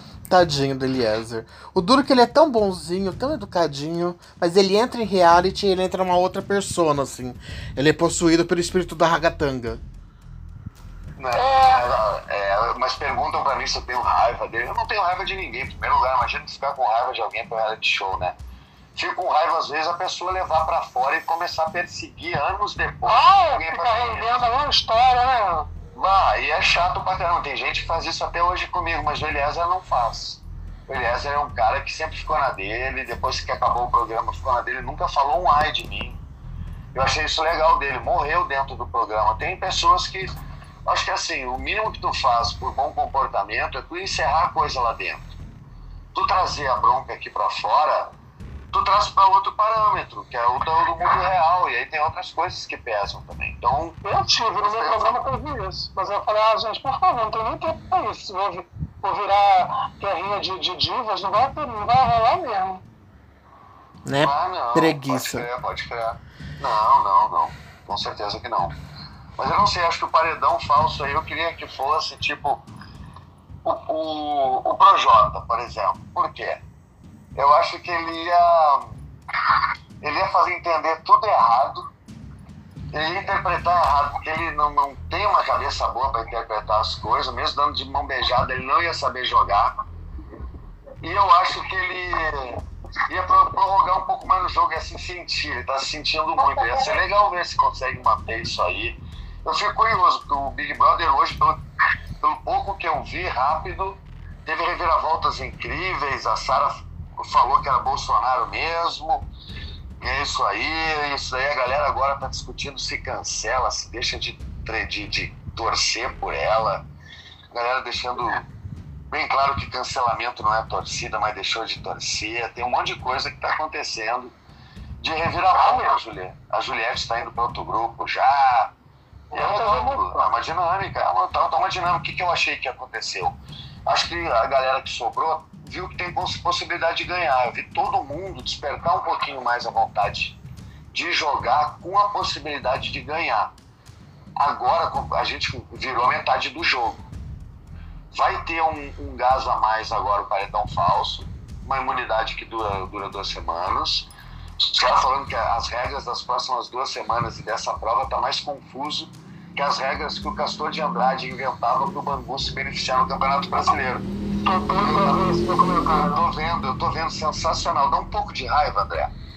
Tadinho do Eliezer. O duro é que ele é tão bonzinho, tão educadinho, mas ele entra em reality e ele entra numa outra persona, assim. Ele é possuído pelo espírito da ragatanga. Né? É, mas perguntam pra mim se eu tenho raiva dele. Eu não tenho raiva de ninguém. Em primeiro lugar, imagina ficar com raiva de alguém pro reality show, né? Fico com raiva, às vezes, a pessoa levar pra fora e começar a perseguir anos depois. Ah, alguém fica rendendo a mesma história, né? Bah, e é chato pra caramba. Tem gente que faz isso até hoje comigo, mas o Eliezer não faz. O Eliezer é um cara que sempre ficou na dele, depois que acabou o programa ficou na dele, nunca falou um ai de mim. Eu achei isso legal dele, morreu dentro do programa. Tem pessoas que. Acho que assim, o mínimo que tu faz por bom comportamento é tu encerrar a coisa lá dentro. Tu trazer a bronca aqui pra fora, tu traz pra outro parâmetro, que é o do do mundo real. E aí tem outras coisas que pesam também. Então, Eu tive, no meu programa teve isso. Mas eu falei, ah, gente, por favor, não tem nem tempo pra isso. Vou, vi- vou virar guerrinha de, de divas, não vai, ter- não vai rolar mesmo. Né? Ah, não. Preguiça. Pode crer, pode crer. Não, não, não. Com certeza que não. Mas eu não sei, acho que o paredão falso aí eu queria que fosse tipo o, o, o Projota, por exemplo. Por quê? Eu acho que ele ia. Ele ia fazer entender tudo errado. Ele ia interpretar errado, porque ele não, não tem uma cabeça boa para interpretar as coisas, mesmo dando de mão beijada, ele não ia saber jogar. E eu acho que ele ia pro- prorrogar um pouco mais no jogo, se sentir, ele tá se sentindo muito. Ia ser legal ver se consegue manter isso aí. Eu fico curioso, porque o Big Brother hoje, pelo, pelo pouco que eu vi rápido, teve reviravoltas incríveis, a Sara falou que era Bolsonaro mesmo. É isso aí, isso aí a galera agora tá discutindo se cancela, se deixa de, de, de torcer por ela. A galera deixando bem claro que cancelamento não é torcida, mas deixou de torcer. Tem um monte de coisa que está acontecendo de reviravolta, a Juliette. A Juliette está indo para outro grupo já. É, tá uma, é uma dinâmica, é uma, tá, tá uma dinâmica. O que, que eu achei que aconteceu? acho que a galera que sobrou viu que tem possibilidade de ganhar. Eu vi todo mundo despertar um pouquinho mais a vontade de jogar com a possibilidade de ganhar. Agora a gente virou metade do jogo. Vai ter um, um gás a mais agora o paredão falso, uma imunidade que dura, dura duas semanas. Só falando que as regras das próximas duas semanas e dessa prova tá mais confuso que as regras que o Castor de Andrade inventava para o Bangu se beneficiar no Campeonato Brasileiro. Eu tô vendo, eu tô vendo sensacional. Dá um pouco de raiva, André.